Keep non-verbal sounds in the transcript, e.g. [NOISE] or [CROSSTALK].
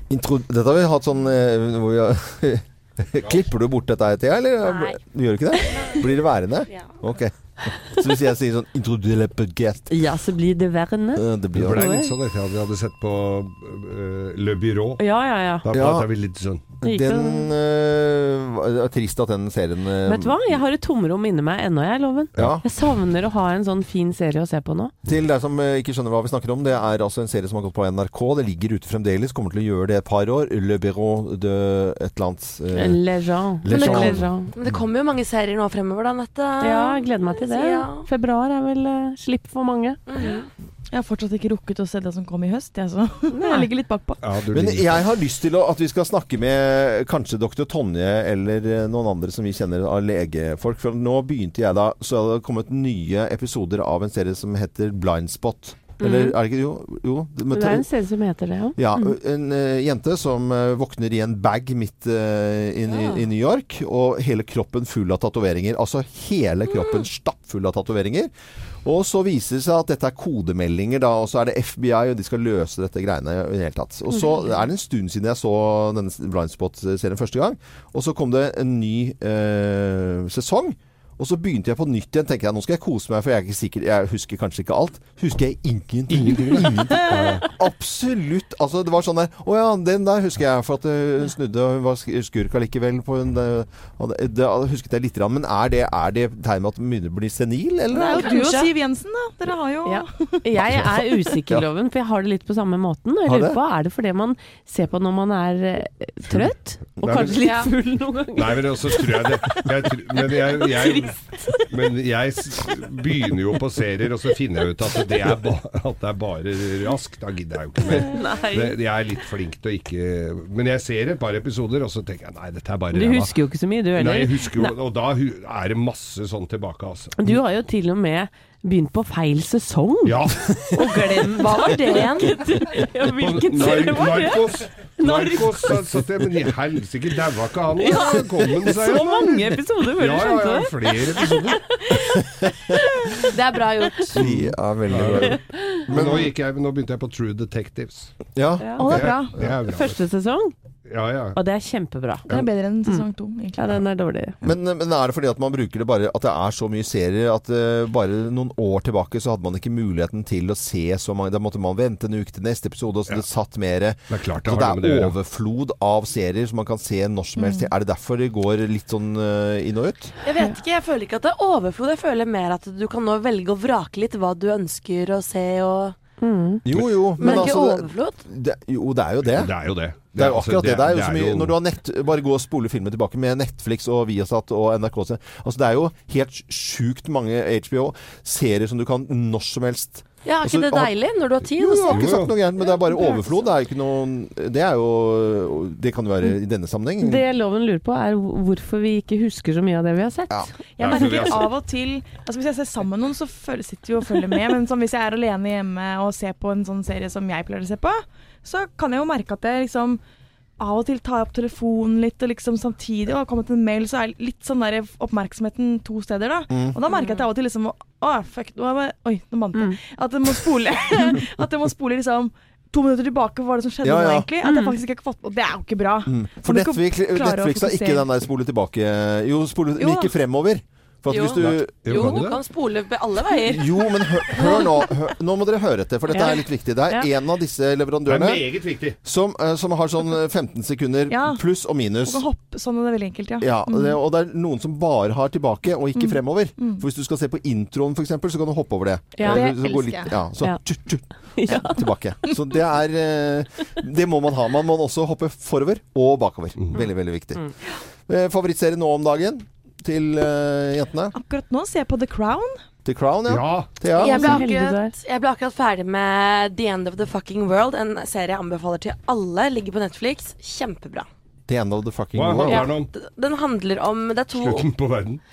Intro, dette har vi hatt sånn eh, hvor vi har [LAUGHS] Klipper du bort dette her, Thea? Eller? Nei. Du gjør ikke det? Blir det værende? Ja. Ok. Så hvis jeg sier sånn Intro til en podcast ja, så blir det værende. eh, Det Det blir ble- jo Oi. litt sånn etter at vi hadde sett på eh, Le Bureau. Ja, ja, ja. Da Ja. pratet vi litt sånn. Det gikk Den eh, var- Det er trist at den serien eh, Vet du hva, jeg har et tomrom inni meg ennå, jeg, Loven. Ja. Jeg savner å ha en sånn fin serie å se på nå. Til deg som eh, ikke skjønner hva vi snakker om, det er altså en serie som har gått på NRK. Det ligger ute fremdeles, kommer til å gjøre det et par år. Le Bureau de et eller annet eh, Lejean. Le Jean. Men det kommer jo mange serier nå fremover, da, Nette. Ja, jeg gleder meg til det. Ja. Februar er vel eh, slipp for mange. Jeg har fortsatt ikke rukket å se det som kom i høst, jeg, så Nei. jeg ligger litt bakpå. Ja, du Men ligger- jeg har lyst til å, at vi skal snakke med kanskje doktor Tonje eller eh, noen andre som vi kjenner av legefolk. For nå begynte jeg da, så hadde det kommet nye episoder av en serie som heter Blindspot. Eller er det ikke Jo. jo Men med- det er en serie som heter det, ja. ja, en eh, jente som eh, våkner i en bag midt eh, i, i, i New York, og hele kroppen full av tatoveringer. Altså hele kroppen stappfull av tatoveringer. Og så viser det seg at dette er kodemeldinger, da, og så er det FBI, og de skal løse dette greiene i det hele tatt. Og så er det en stund siden jeg så denne Blindspot-serien første gang, og så kom det en ny eh, sesong. Og så begynte jeg på nytt igjen. tenkte jeg, Nå skal jeg kose meg, for jeg er ikke sikker, jeg husker kanskje ikke alt. Husker jeg ingenting. [LAUGHS] Absolutt. Altså, det var sånn der Å ja, den der husker jeg, for at eh, hun snudde og hun var sk- skurk allikevel. På en, det, det, det husket jeg litt, grann, men er det, er det tegn med at man begynner å bli senil, Det er eller? jo du og Siv Jensen, da. Dere har jo Ja. Jeg er usikker, Loven, for jeg har det litt på samme måten. Og jeg Har lurer det? på, er det fordi man ser på når man er eh, trøtt? Og Nei, men- kanskje litt full noen ganger? Nei, men også tror jeg det jeg, tr- Men jeg, jeg, men jeg s- begynner jo på serier, og så finner jeg ut at det er, ba, at det er bare rask. Da gidder jeg jo ikke mer. Det, jeg er litt flink til å ikke Men jeg ser et par episoder, og så tenker jeg nei, dette er bare Du ræva. husker jo ikke så mye, du Nei, jeg heller. husker jo, og da hu- er det masse sånn tilbake, altså. Du har jo til og med begynt på feil sesong. [LAUGHS] Ja. Og glem Hva var [LAUGHS] det igjen? Ja, Hvilken Nar- serie var det? Narkos. Narkos. da satt jeg, men i helsike, daua ikke han? Ja. Kom han seg Så jo, da. mange episoder før du Ja, ja, skjønte ja, det. flere episoder. Det er bra gjort. De er veldig Ja, bra. ja. Men nå, gikk jeg, nå begynte jeg på True Detectives. Ja. Å, det er bra. Det er bra. Første sesong, Ja, ja. og det er kjempebra. Det er bedre enn sesong to, Ja, egentlig. den er dårlig. Men, eh, men er det fordi at man bruker det bare At det er så mye serier at eh, bare noen år tilbake så hadde man ikke muligheten til å se så mange Da måtte man vente en uke til neste episode, og så det satt mer Det er klart Så det det har noe med det å er gjøre. overflod av serier som man kan se når som helst. Mm. Er det derfor det går litt sånn eh, inn og ut? Jeg vet ikke, jeg føler ikke at det er overflod. Jeg føler mer at du kan nå velge å vrake litt hva du ønsker å se og Jo, jo. Mm. Men, Men, ikke altså det, overflod. det, Jo, det er jo det. Det er jo det. Altså, Det er jo akkurat det. Det er jo det så mye Når du har nett Bare gå og spole filmen tilbake med Netflix og Viasat og NRK sin. Altså, det er jo helt sjukt mange HBO-serier som du kan når som helst Ja, er Altså, ikke det har- deilig når du har tid? Jo, Altså, å jeg har se? ikke Jo, jo. sagt noe gærent, men det er bare overflod. Det er jo ikke noe Det er jo Det kan jo være i denne sammenheng. Det loven lurer på, er hvorfor vi ikke husker så mye av det vi har sett. Ja. Jeg Nei, for vi merker har sett- av og til altså Hvis jeg ser sammen med noen, så føler, sitter vi og følger med. Men sånn, hvis jeg er alene hjemme og ser på en sånn serie som jeg pleier å se på, så kan jeg jo merke at jeg liksom av og til tar jeg opp telefonen litt, og liksom samtidig og har kommet en mail, så er litt sånn der oppmerksomheten to steder, da. Mm. Og da merker jeg at jeg av og til liksom må- Å, fuck, nå er jeg, oi, nå vant jeg. At jeg må spole [LAUGHS] At jeg må spole liksom to minutter tilbake, hva var det som skjedde Ja, nå, ja. Mm. egentlig? At jeg faktisk ikke har fått Og det er jo ikke bra. For Om du ikke Netflix, klarer å Netflix har ikke fokusere. den der spole tilbake Jo, spole Jo da. like fremover. For at Jo. hvis du Jo, Jo, kan du du det? kan spole be- alle veier. Jo, men hør, hør nå. Hør, nå må dere høre etter, for dette Ja. er litt viktig. Det er Ja. en av disse Det er leverandørene meget viktig. som, eh, som har sånn eh, 15 sekunder Ja. pluss og minus. Og kan hoppe sånn, og det er veldig enkelt, ja. Ja, Mm. det, og det er noen som bare har tilbake, og ikke fremover. For hvis du skal se på introen, f.eks., så kan du hoppe over det. Ja, Eller det så gå elsker jeg. litt, ja, så Ja. tju, tju, Ja. tilbake. Så det er eh, Det må man ha. Man må også hoppe forover og bakover. Veldig, veldig viktig. Eh, Favorittserie nå om dagen til eh, jentene? Akkurat nå ser jeg på The Crown. Til Crown, ja. Ja. Thea? Jeg ble, så heldig du er. akkurat, jeg ble akkurat ferdig med The End of the Fucking World, en serie jeg anbefaler til alle. Ligger på Netflix. Kjempebra. The end of the fucking Hva world. handler den om? D- Den handler om Det er to Slutten på verden.